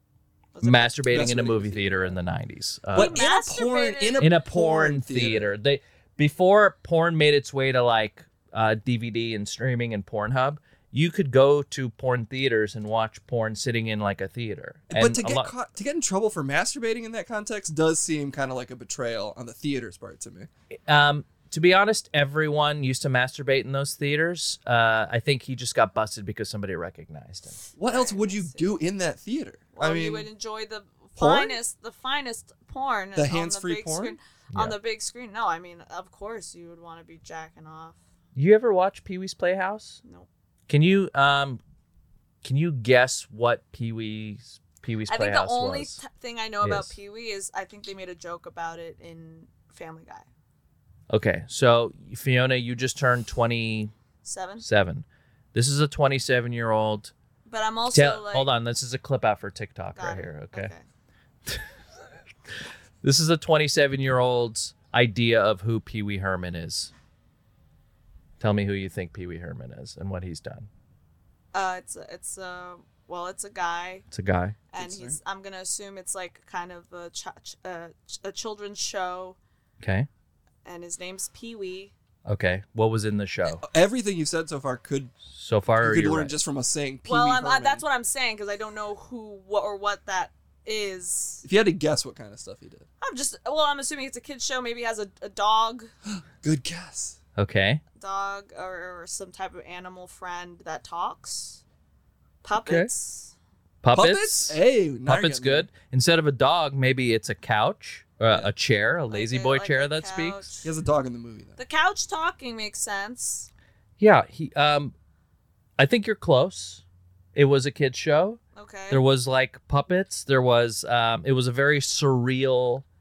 was it- masturbating That's in a what he movie did. theater in the 90s. Uh, But in a masturbated- porn, in a, in a porn theater. They before porn made its way to like uh, DVD and streaming and Pornhub, you could go to porn theaters and watch porn sitting in like a theater. And But to a get lot- caught, to get in trouble for masturbating in that context does seem kind of like a betrayal on the theater's part to me. um, to be honest, everyone used to masturbate in those theaters. Uh, I think he just got busted because somebody recognized him. What else would you do in that theater? Well, I you mean, would enjoy the porn? finest, the finest porn. The on hands-free big porn? screen- on Yeah. the big screen. No, I mean, of course you would want to be jacking off. You ever watch Pee Wee's Playhouse? No, Can you um, can you guess what Pee Wee's Pee Wee's I think the Playhouse only was? t- thing I know about Yes. Pee Wee is I think they made a joke about it in Family Guy. okay, so Fiona, you just turned twenty. Seven, seven. This is a 27 year old. but I'm also Tell, like, hold on, this is a clip out for TikTok got right it. here. Okay? this is a 27 year old's idea of who Pee Wee Herman is. Tell me who you think Pee Wee Herman is and what he's done. Uh, it's a, it's a well, it's a guy, It's a guy. and sir. he's. I'm gonna assume it's like kind of a ch- ch- uh, ch- a children's show, Okay. and his name's Pee Wee. Okay. What was in the show everything you said so far could so far? you could you're learn right. just from us saying. Pee Well, Wee I'm, I, Herman. that's what I'm saying because I don't know who, what, or what that is. If you had to guess what kind of stuff he did, I'm just well, I'm assuming it's a kids show. Maybe he has a, a dog, good guess. okay. dog, or, or some type of animal friend that talks. Puppets. Puppets. Hey, now you're Puppets getting there. good. Instead of a dog, maybe it's a couch, or a- a chair, a lazy Like a- boy like chair a that couch. speaks. He has a dog in the movie though. The couch talking makes sense. Yeah, he um I think you're close. It was a kids show. Okay. There was like puppets. There was um it was a very surreal